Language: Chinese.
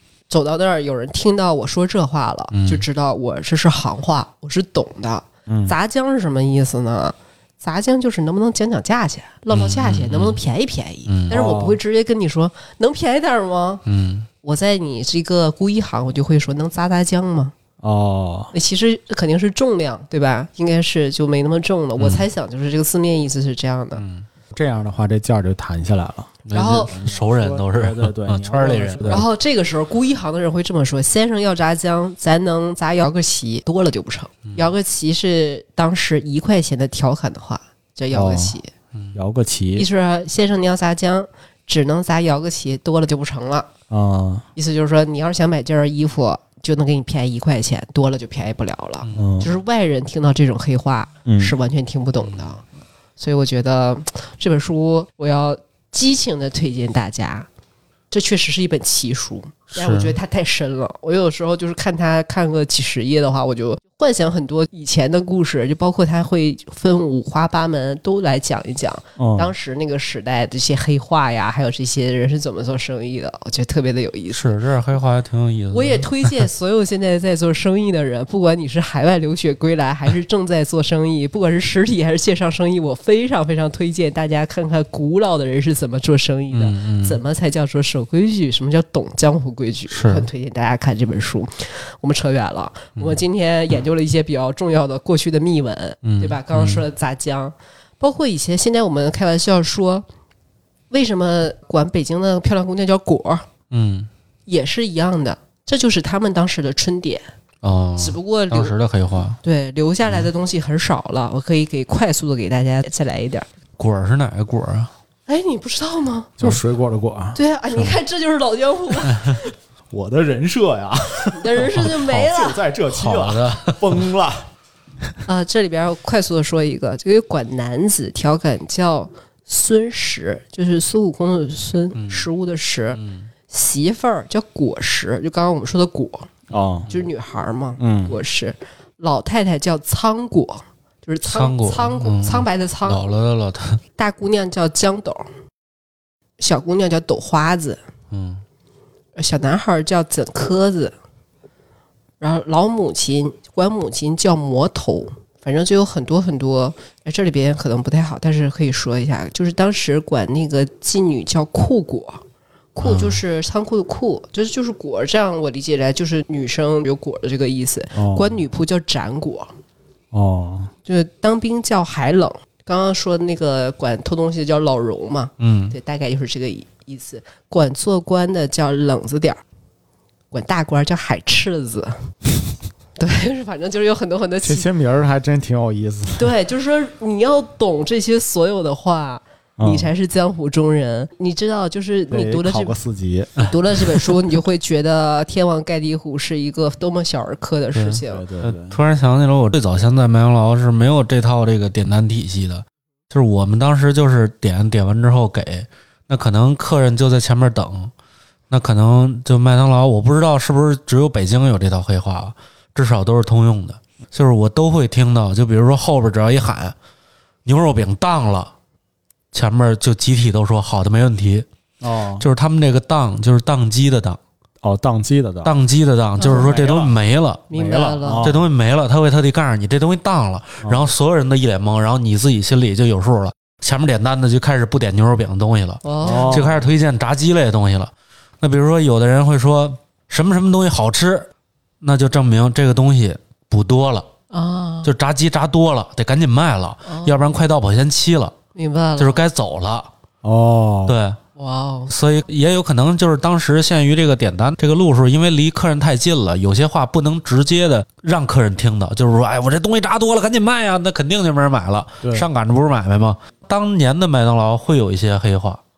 走到那儿，有人听到我说这话了，嗯就知道我这是行话，我是懂的。嗯，砸浆是什么意思呢？砸浆就是能不能讲讲价钱，唠唠价钱，嗯嗯能不能便宜便宜？嗯哦但是我不会直接跟你说能便宜点儿吗？嗯我在你这个估一行，我就会说能砸砸浆吗？哦，那其实肯定是重量，对吧？应该是就没那么重了。我猜想就是这个字面意思是这样的。嗯，这样的话这价儿就谈下来了。然后熟人都是对对 对嗯你要圈儿里人对然后这个时候，估一行的人会这么说：“先生要炸浆，咱能砸摇个旗，多了就不成。嗯摇个旗是当时一块钱的调侃的话，叫摇个哦旗。摇个意旗思是先生你要砸浆，只能砸摇个旗，多了就不成了。啊，意思就是说，你要是想买这件衣服，就能给你便宜一块钱，多了就便宜不了了。嗯就是外人听到这种黑话嗯是完全听不懂的，所以我觉得这本书我要激情的推荐大家。这确实是一本奇书，但是我是觉得它太深了。我有时候就是看它看个几十页的话，我就幻想很多以前的故事，就包括它会分五花八门都来讲一讲。嗯当时那个时代这些黑话呀，还有这些人是怎么做生意的，我觉得特别的有意思。是这黑话还挺有意思的。我也推荐所有现在在做生意的人，不管你是海外留学归来，还是正在做生意，不管是实体还是线上生意，我非常非常推荐大家看看古老的人是怎么做生意的。嗯怎嗯，么才叫做守规矩？什么叫懂江湖规矩？是很推荐大家看这本书。我们扯远了，我们今天研究了一些比较重要的过去的秘闻，嗯对吧？刚刚说的杂江，包括以前现在我们开玩笑说，为什么管北京的漂亮姑娘叫果儿，嗯也是一样的。这就是他们当时的春典，哦，只不过当留时的黑话对留下来的东西很少了。我可以给快速的给大家再来一点儿。果儿是哪个果儿啊？哎，你不知道吗？就是水果的果儿，对啊，你看这就是老江湖， 我的人设呀，你的人生就没了。就在这期 好了，的，崩了。啊，这里边我快速的说一个，就有管男子调侃叫孙石，就是孙悟空的孙，嗯食物的食，媳妇儿叫果实，就刚刚我们说的果，哦，就是女孩儿嘛，嗯果实，老太太叫仓果。就是仓果仓嗯苍白的仓，老了的老太，大姑娘叫江斗，小姑娘叫斗花子，嗯小男孩儿叫枕磕子，然后老母亲管母亲叫魔头，反正就有很多很多。哎，这里边可能不太好，但是可以说一下，就是当时管那个妓女叫库果。啊库就是仓库的库，就是就是果，这样我理解来就是女生有果的这个意思。哦管女仆叫斩果，哦，就是当兵叫海冷。刚刚说那个管偷东西的叫老荣嘛，嗯，对，大概就是这个意意思。管做官的叫冷子点儿，管大官儿叫海赤子。 对，就是反正就是有很多 很多这奇，些名儿还真挺有意思。对，就是说你要懂这些所有的话，你嗯才是江湖中人。你知道，就是你得读了这 考个四级，你读了这本书，你就会觉得天王盖地虎是一个多么小儿科的事情。对对呃对，突然想起来，我最早先在麦当劳是没有这套这个点单体系的，就是我们当时就是点点完之后给，那可能客人就在前面等，那可能就麦当劳，我不知道是不是只有北京有这套黑话啊，至少都是通用的，就是我都会听到。就比如说后边只要一喊牛肉饼当了，前面就集体都说好的没问题。哦就是他们这个当就是宕机的当，哦，宕机的的，宕机的当，就是说这东西没了。明白了，没了啊这东西没了，他会特地告诉你这东西当了，然后所有人都一脸懵，然后你自己心里就有数了。前面点单的就开始不点牛肉饼的东西了，哦，就开始推荐炸鸡类的东西了。那比如说，有的人会说什么什么东西好吃，那就证明这个东西补多了，啊，就炸鸡炸多了，得赶紧卖了，要不然快到保鲜期了，明白了，就是该走了。哦，对，哇哦，所以也有可能就是当时限于这个点单这个路数，因为离客人太近了，有些话不能直接的让客人听到，就是说，哎，我这东西炸多了，赶紧卖呀，啊那肯定就没人买了。对上赶着不是买卖吗？当年的麦当劳会有一些黑话，